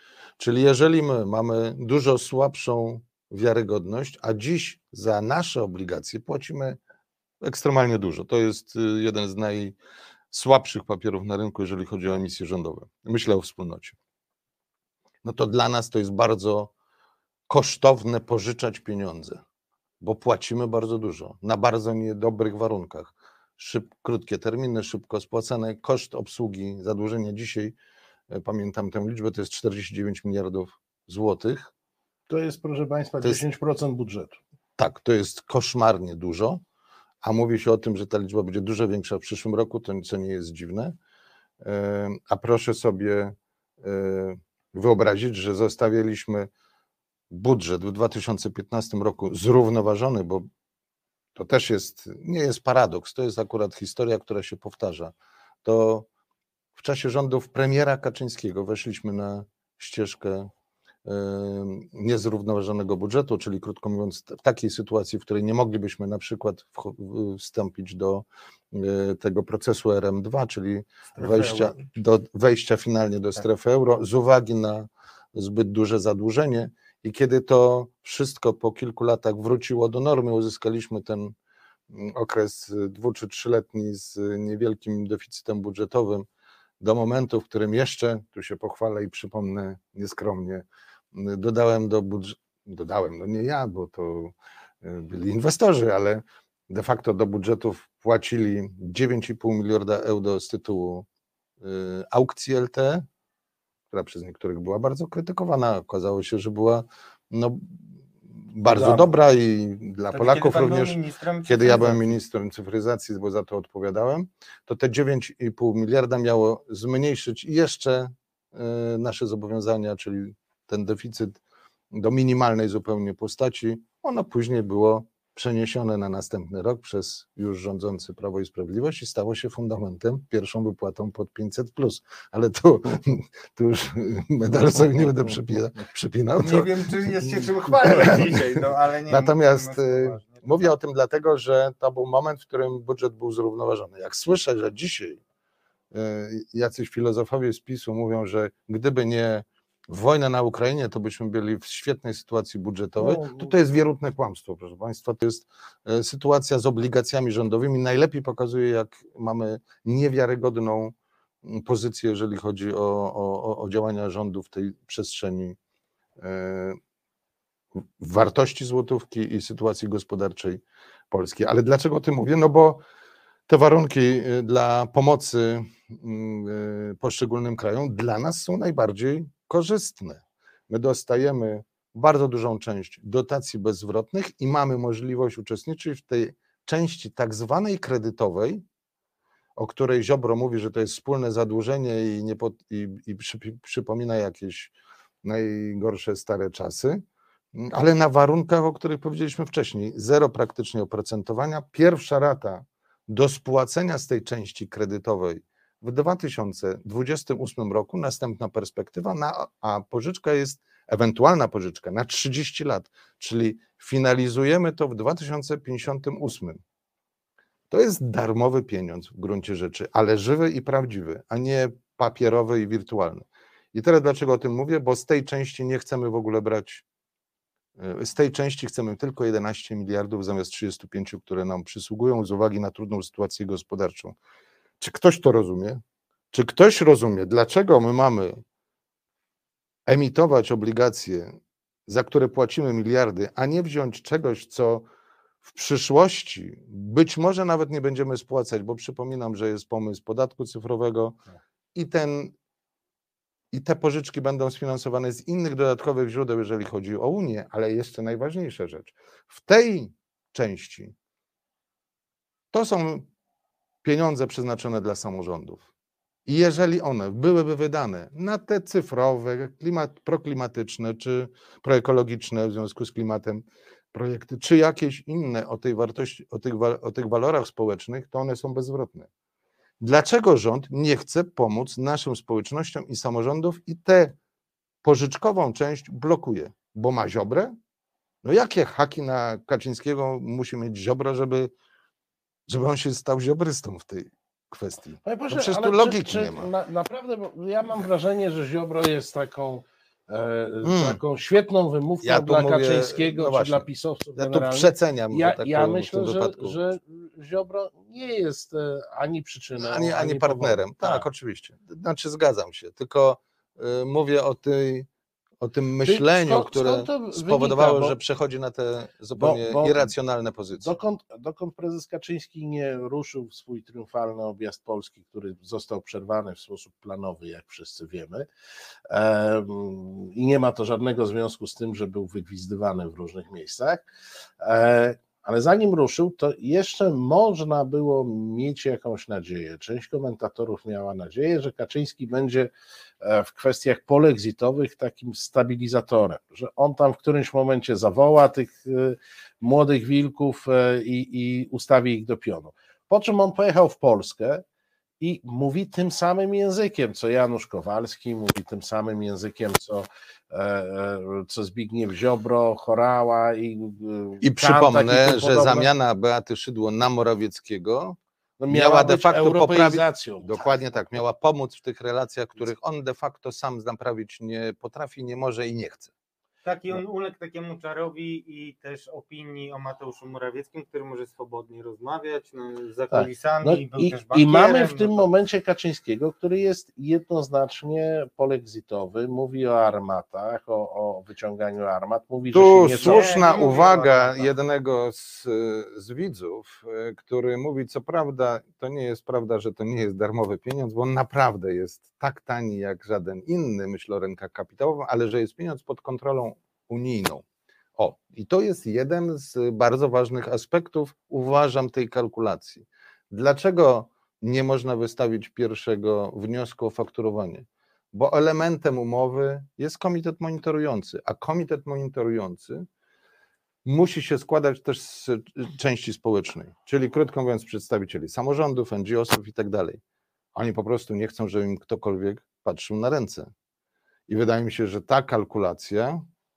Czyli jeżeli my mamy dużo słabszą wiarygodność, a dziś za nasze obligacje płacimy ekstremalnie dużo. To jest y, jeden z najsłabszych papierów na rynku, jeżeli chodzi o emisje rządowe. Myślę o wspólnocie. No to dla nas to jest bardzo kosztowne pożyczać pieniądze, bo płacimy bardzo dużo, na bardzo niedobrych warunkach. Szyb, krótkie terminy, szybko spłacane, koszt obsługi zadłużenia dzisiaj, e, pamiętam tę liczbę, to jest 49 miliardów złotych. To jest, proszę Państwa, to 10% jest, budżetu. Tak, to jest koszmarnie dużo a mówi się o tym, że ta liczba będzie dużo większa w przyszłym roku, to co nie jest dziwne. A proszę sobie wyobrazić, że zostawiliśmy budżet w 2015 roku zrównoważony, bo to też jest, nie jest paradoks, to jest akurat historia, która się powtarza. To w czasie rządów premiera Kaczyńskiego weszliśmy na ścieżkę niezrównoważonego budżetu, czyli krótko mówiąc, w takiej sytuacji, w której nie moglibyśmy na przykład wstąpić do e, tego procesu RM2, czyli wejścia, do, wejścia finalnie do tak. strefy euro, z uwagi na zbyt duże zadłużenie. I kiedy to wszystko po kilku latach wróciło do normy, uzyskaliśmy ten mm, okres dwu czy trzyletni z niewielkim deficytem budżetowym, do momentu, w którym jeszcze, tu się pochwalę i przypomnę nieskromnie, dodałem do budżetu, dodałem, no nie ja, bo to e, byli inwestorzy, ale de facto do budżetów płacili 9,5 miliarda euro z tytułu e, aukcji LT, która przez niektórych była bardzo krytykowana. Okazało się, że była no, bardzo dobra i dla Polaków również. Kiedy ja byłem ministrem cyfryzacji, bo za to odpowiadałem, to te 9,5 miliarda miało zmniejszyć jeszcze e, nasze zobowiązania, czyli ten deficyt do minimalnej zupełnie postaci, ono później było przeniesione na następny rok przez już rządzący Prawo i Sprawiedliwość i stało się fundamentem, pierwszą wypłatą pod 500+. Plus. Ale tu, tu już medal sobie nie będę przypinał. przypinał to... Nie wiem, czy jest się czym chwalić dzisiaj, no ale nie Natomiast y, mówię o tym dlatego, że to był moment, w którym budżet był zrównoważony. Jak słyszę, że dzisiaj y, jacyś filozofowie z PiSu mówią, że gdyby nie wojnę na Ukrainie, to byśmy byli w świetnej sytuacji budżetowej. No, To, to jest wierutne kłamstwo, proszę Państwa. To jest e, sytuacja z obligacjami rządowymi. Najlepiej pokazuje, jak mamy niewiarygodną mm, pozycję, jeżeli chodzi o, o, o- działania rządu w tej przestrzeni e, wartości złotówki i sytuacji gospodarczej Polski. Ale dlaczego o tym mówię? No bo te warunki y, dla pomocy mm, poszczególnym krajom dla nas są najbardziej korzystne. My dostajemy bardzo dużą część dotacji bezzwrotnych i mamy możliwość uczestniczyć w tej części tak zwanej kredytowej, o której Ziobro mówi, że to jest wspólne zadłużenie i, nie pod, i, i przy, przypomina jakieś najgorsze stare czasy, ale na warunkach, o których powiedzieliśmy wcześniej, zero praktycznie oprocentowania. Pierwsza rata do spłacenia z tej części kredytowej w 2028 roku, następna perspektywa, na, a pożyczka jest, ewentualna pożyczka na 30 lat, czyli finalizujemy to w 2058. To jest darmowy pieniądz w gruncie rzeczy, ale żywy i prawdziwy, a nie papierowy i wirtualny. I teraz dlaczego o tym mówię? Bo z tej części nie chcemy w ogóle brać E, Z tej części chcemy tylko 11 miliardów zamiast 35, które nam przysługują z uwagi na trudną sytuację gospodarczą. Czy ktoś to rozumie? Czy ktoś rozumie, dlaczego my mamy emitować obligacje, za które płacimy miliardy, a nie wziąć czegoś, co w przyszłości być może nawet nie będziemy spłacać, bo przypominam, że jest pomysł podatku cyfrowego i ten i te pożyczki będą sfinansowane z innych dodatkowych źródeł, jeżeli chodzi o Unię, ale jeszcze najważniejsza rzecz. W tej części to są pieniądze przeznaczone dla samorządów. I jeżeli one byłyby wydane na te cyfrowe, klimat, proklimatyczne czy proekologiczne w związku z klimatem projekty, czy jakieś inne o tej wartości, o tych, o tych walorach społecznych, to one są bezzwrotne. Dlaczego rząd nie chce pomóc naszym społecznościom i samorządom i tę pożyczkową część blokuje? Bo ma ziobrę? No jakie haki na Kaczyńskiego musi mieć ziobro, żeby, żeby on się stał ziobrystą w tej kwestii? Panie pośle, No przecież tu czy- logiki czy nie ma. Na, naprawdę, bo ja mam wrażenie, że Ziobro jest taką, e, Mm. taką świetną wymówką Ja dla mówię- Kaczyńskiego no czy właśnie. dla pisowców Ja tu przeceniam, Ja, tak ja myślę, że, że Ziobro nie jest e, ani przyczyną, ani, ani partnerem. powodem. Tak, oczywiście. Znaczy zgadzam się, tylko y, mówię o tej o tym myśleniu, skąd- które skąd to wynika? spowodowało, Bo- że przechodzi na te zupełnie bo- irracjonalne pozycje. Dokąd, dokąd prezes Kaczyński nie ruszył w swój triumfalny objazd Polski, który został przerwany w sposób planowy, jak wszyscy wiemy, em, i nie ma to żadnego związku z tym, że był wygwizdywany w różnych miejscach, e, ale zanim ruszył, to jeszcze można było mieć jakąś nadzieję. Część komentatorów miała nadzieję, że Kaczyński będzie e, w kwestiach polexitowych takim stabilizatorem, że on tam w którymś momencie zawoła tych e, młodych wilków e, i, i ustawi ich do pionu. Po czym on pojechał w Polskę i mówi tym samym językiem, co Janusz Kowalski, mówi tym samym językiem, co, e, e, co Zbigniew Ziobro, Chorała i e, I Kantak przypomnę, tym że zamiana Beaty Szydło na Morawieckiego No, miała de być facto poprawić- europeizacją. dokładnie tak, miała pomóc w tych relacjach, których on de facto sam naprawić nie potrafi, nie może i nie chce. Taki No. on uległ takiemu czarowi i też opinii o Mateuszu Morawieckim, który może swobodnie rozmawiać no, za Tak. kulisami. No był i, też I bankierem, mamy w no tym to- momencie Kaczyńskiego, który jest jednoznacznie polexitowy, mówi o armatach, o, o wyciąganiu armat, mówi, Tu że się nie słuszna Nie, nie uwaga armatach. jednego z, z widzów, y, który mówi, co prawda, to nie jest prawda, że to nie jest darmowy pieniądz, bo on naprawdę jest tak tani jak żaden inny, myślę o rynkach kapitałowych, ale że jest pieniądz pod kontrolą unijną. O, i to jest jeden z bardzo ważnych aspektów, uważam, tej kalkulacji. Dlaczego nie można wystawić pierwszego wniosku o fakturowanie? Bo elementem umowy jest komitet monitorujący, a komitet monitorujący musi się składać też z części społecznej, czyli krótko mówiąc przedstawicieli samorządów, NGO-sów i tak dalej. Oni po prostu nie chcą, żeby im ktokolwiek patrzył na ręce. I wydaje mi się, że ta kalkulacja